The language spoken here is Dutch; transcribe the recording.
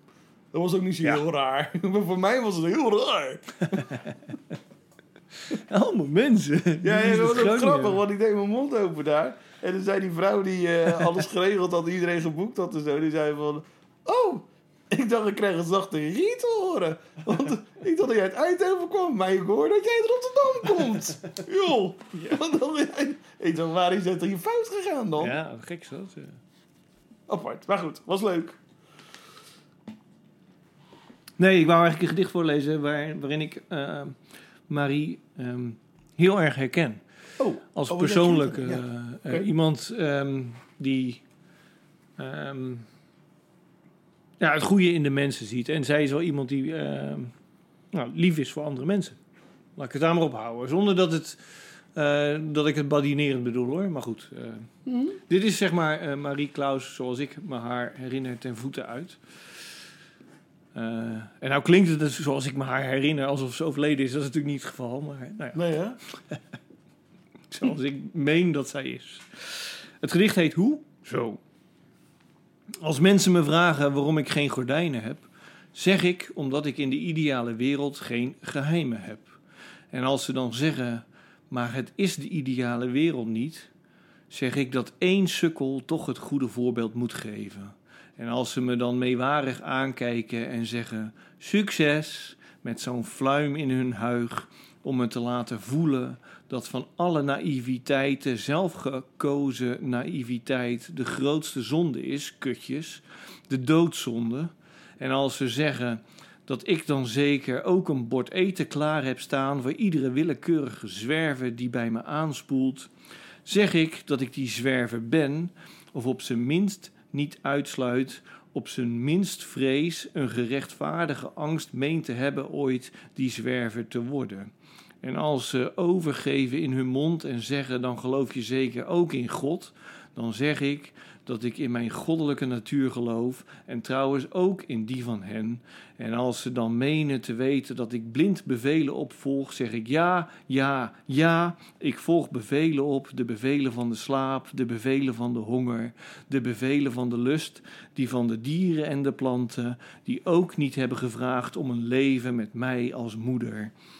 dat was ook niet zo Ja. heel raar. maar voor mij was het heel raar. Allemaal mensen. eh, Ja, ja, Dit is dus dat was ook Groningen. grappig, want ik deed mijn mond open daar. En toen zei die vrouw die eh, alles geregeld had, iedereen geboekt had en zo. Die zei van, oh, ik dacht ik krijg een zachte riet te horen. Want ik dacht dat jij uit Eindhoven kwam, maar ik hoor dat jij uit Rotterdam komt. Joh. Want dan, ik dacht, waar is dat hier fout gegaan dan? Ja, wat gek is dat. eh. ja. Apart, maar goed, was leuk. Nee, ik wou eigenlijk een gedicht voorlezen waar, waarin ik eh, Marie ehm, heel erg herken. Oh, Als Oh, ja, persoonlijk tuurlijk, eh, eh, Oké. iemand ehm, die ehm, ja, het goede in de mensen ziet. En zij is wel iemand die ehm, nou, lief is voor andere mensen. Laat ik het daar maar op houden. Zonder dat, het, eh, dat ik het badinerend bedoel hoor. Maar goed. eh, Mhm. Dit is zeg maar eh, Marie Claus zoals ik me haar herinner ten voeten uit. Eh, en nou klinkt het dus zoals ik me haar herinner alsof ze overleden is. Dat is natuurlijk niet het geval. Maar nou ja nee hè? zoals ik meen dat zij is. Het gedicht heet Hoe? Zo. Als mensen me vragen waarom ik geen gordijnen heb, zeg ik omdat ik in de ideale wereld geen geheimen heb. En als ze dan zeggen, maar het is de ideale wereld niet, zeg ik dat één sukkel toch het goede voorbeeld moet geven. En als ze me dan meewarig aankijken en zeggen: succes, met zo'n fluim in hun huig, om me te laten voelen dat van alle naïviteiten, zelfgekozen naïviteit, de grootste zonde is, kutjes, de doodzonde. En als ze zeggen dat ik dan zeker ook een bord eten klaar heb staan voor iedere willekeurige zwerver die bij me aanspoelt, zeg ik dat ik die zwerver ben, of op zijn minst niet uitsluit, op zijn minst vrees een gerechtvaardige angst meent te hebben ooit die zwerver te worden. En als ze overgeven in hun mond en zeggen: dan geloof je zeker ook in God, dan zeg ik dat ik in mijn goddelijke natuur geloof en trouwens ook in die van hen. En als ze dan menen te weten dat ik blind bevelen opvolg, zeg ik ja, ja, ja, ik volg bevelen op, de bevelen van de slaap, de bevelen van de honger, de bevelen van de lust, die van de dieren en de planten, die ook niet hebben gevraagd om een leven met mij als moeder